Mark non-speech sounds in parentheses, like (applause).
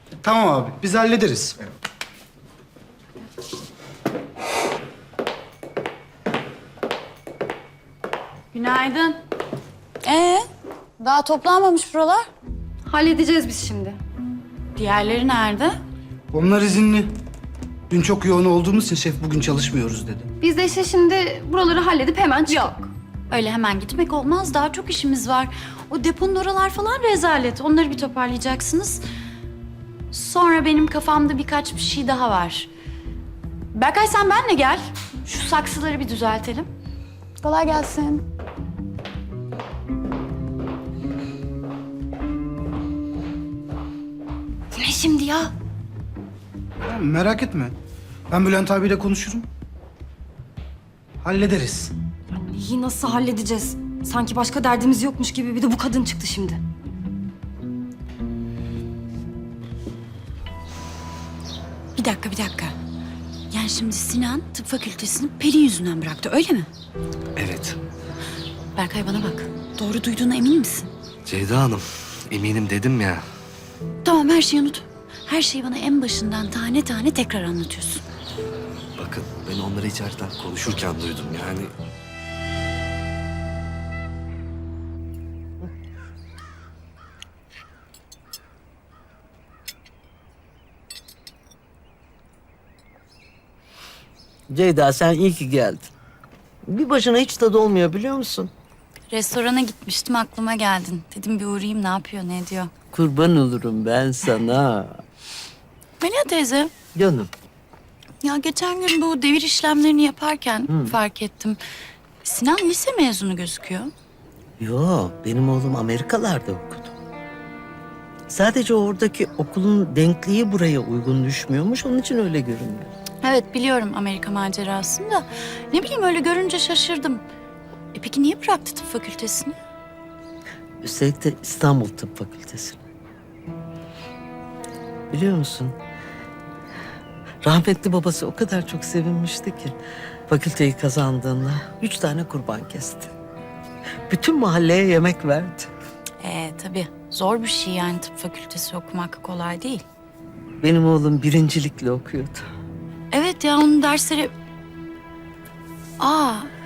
Tamam abi, biz hallederiz. Günaydın. Ee, daha toplanmamış buralar. Halledeceğiz biz şimdi. Diğerleri nerede? Onlar izinli. Dün çok yoğun olduğumuz için şef bugün çalışmıyoruz dedi. Biz de işte şimdi buraları halledip hemen çıkalım. Yok. Öyle hemen gitmek olmaz. Daha çok işimiz var. O deponun oralar falan rezalet. Onları bir toparlayacaksınız. Sonra benim kafamda birkaç bir şey daha var. Berkay sen benle gel. Şu saksıları bir düzeltelim. Kolay gelsin. Bu ne şimdi ya? Ya merak etme. Ben Bülent abiyle konuşurum. Hallederiz. İyi nasıl halledeceğiz? Sanki başka derdimiz yokmuş gibi bir de bu kadın çıktı şimdi. Bir dakika, bir dakika. Yani şimdi Sinan tıp fakültesini Peri yüzünden bıraktı, öyle mi? Evet. Berkay bana bak. Doğru duyduğuna emin misin? Ceyda Hanım, eminim dedim ya. Tamam, her şeyi unut. Her şeyi bana en başından tane tane tekrar anlatıyorsun. Bakın ben onları içeriden konuşurken duydum yani. Ceyda sen iyi ki geldin. Bir başına hiç tadı olmuyor biliyor musun? Restorana gitmiştim, aklıma geldin. Dedim bir uğrayayım, ne yapıyor, ne ediyor. Kurban olurum ben sana. (laughs) Melia teyze, Canım. ya geçen gün bu devir işlemlerini yaparken fark ettim. Sinan lise mezunu gözüküyor. Yo benim oğlum Amerikalarda okudu. Sadece oradaki okulun denkliği buraya uygun düşmüyormuş. Onun için öyle görünüyor. Evet biliyorum Amerika macerasını da. Ne bileyim öyle görünce şaşırdım. E peki niye bıraktı tıp fakültesini? Üstelik de İstanbul Tıp Fakültesi'ne. Biliyor musun? Rahmetli babası o kadar çok sevinmişti ki fakülteyi kazandığında üç tane kurban kesti. Bütün mahalleye yemek verdi. E tabii zor bir şey yani tıp fakültesi okumak kolay değil. Benim oğlum birincilikle okuyordu. Evet ya onun dersleri... Aa,